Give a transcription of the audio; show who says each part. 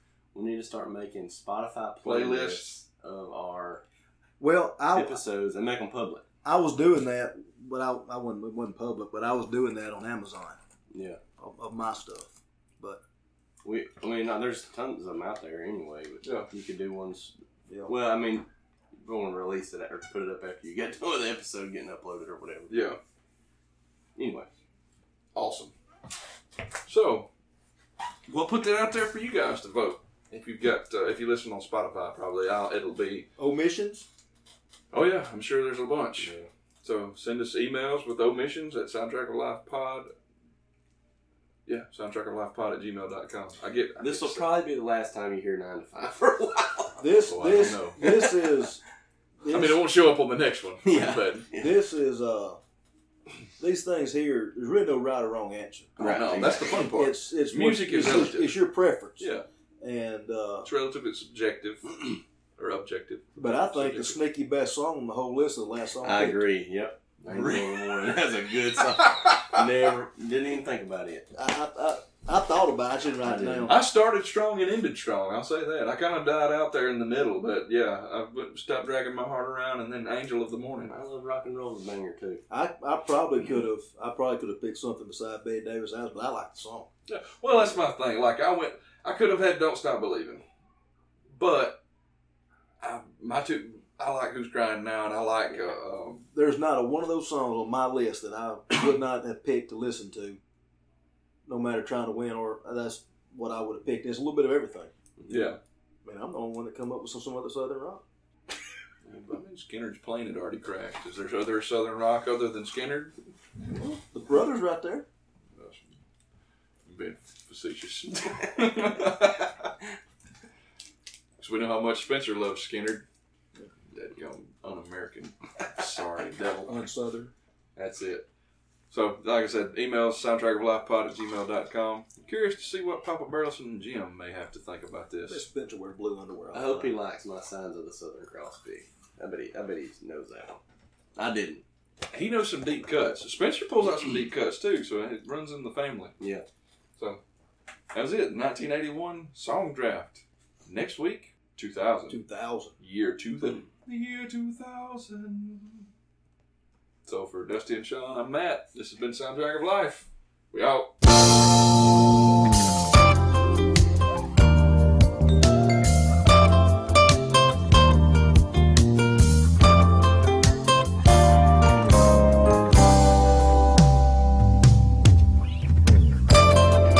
Speaker 1: We need to start making Spotify playlists
Speaker 2: Playlists.
Speaker 1: of our
Speaker 3: Well, I
Speaker 1: episodes and make them public.
Speaker 3: I was doing that, but I, I wasn't it wasn't public. But I was doing that on Amazon
Speaker 1: Yeah.
Speaker 3: of, of my stuff. But
Speaker 1: We. I mean, no, there's tons of them out there anyway. But
Speaker 2: Yeah.
Speaker 1: you could do ones.
Speaker 3: yeah,
Speaker 1: Well, I mean, we want to release it or put it up after you get done with the episode getting uploaded or whatever.
Speaker 2: Yeah,
Speaker 1: Anyway,
Speaker 2: awesome. So, we'll put that out there for you guys to vote. If you've got, uh, if you listen on Spotify, probably I'll, it'll be.
Speaker 3: omissions.
Speaker 2: Oh yeah, I'm sure there's a bunch. So send us emails with omissions at soundtrack of life pod. Yeah, soundtrack of life pod at gmail.com. I get I
Speaker 1: this
Speaker 2: get
Speaker 1: will probably be the last time you hear nine to five for a while.
Speaker 3: This
Speaker 2: Oh, I
Speaker 3: this
Speaker 2: don't know.
Speaker 3: this is. This,
Speaker 2: I mean, it won't show up on the next one.
Speaker 1: Yeah.
Speaker 2: but
Speaker 3: this is uh. These things here, there's really no right or wrong answer.
Speaker 2: right now that's the fun part.
Speaker 3: It's it's
Speaker 2: Music is
Speaker 3: it's,
Speaker 2: relative.
Speaker 3: it's your preference.
Speaker 2: yeah.
Speaker 3: And uh,
Speaker 2: It's relative. It's subjective or objective.
Speaker 3: but I think the sneaky best song on the whole list is the last song.
Speaker 1: I
Speaker 3: picked.
Speaker 1: agree. Yep. That's a good song. Never didn't even think about it.
Speaker 3: I, I, I, I thought about. it. I shouldn't write it
Speaker 1: I did.
Speaker 3: down.
Speaker 2: I started strong and ended strong. I'll say that. I kind of died out there in the middle, but yeah, I w- stopped dragging my heart around, and then Angel of the Morning.
Speaker 1: I love rock and roll is a banger too.
Speaker 3: I, I probably could have. I probably could have picked something beside Betty Davis' house, but I like the song.
Speaker 2: Yeah. Well, that's my thing. Like I went, I could have had Don't Stop Believing, but I, my two, I like Who's Crying Now, and I like uh, um,
Speaker 3: There's not a one of those songs on my list that I would not have picked to listen to, no matter trying to win or that's what I would have picked. It's a little bit of everything.
Speaker 2: yeah.
Speaker 3: Man, I'm the only one that come up with some, some other Southern rock.
Speaker 2: I mean, Skinner's plane had already crashed. Is there other Southern rock other than Skinner?
Speaker 3: The brother's right there.
Speaker 2: I'm being facetious. Because we know how much Spencer loves Skinner. That young un-American. Sorry, devil.
Speaker 3: On Southern.
Speaker 2: That's it. So, like I said, email soundtrackoflifepod at gmail.com. Curious to see what Papa Burleson and Jim may have to think about
Speaker 3: This
Speaker 2: this.
Speaker 3: Spencer wear blue underwear.
Speaker 1: I hope he likes my signs of the Southern Cross B. I bet he, I bet he knows that one. I didn't.
Speaker 2: He knows some deep cuts. Spencer pulls out some deep cuts too, so it runs in the family.
Speaker 1: Yeah.
Speaker 2: So, that's it. 1981 song draft. Next week, 2000.
Speaker 3: Two thousand.
Speaker 2: year 2000. The year 2000. So for Dusty and Sean, I'm Matt. This has been Soundtrack of Life. We out.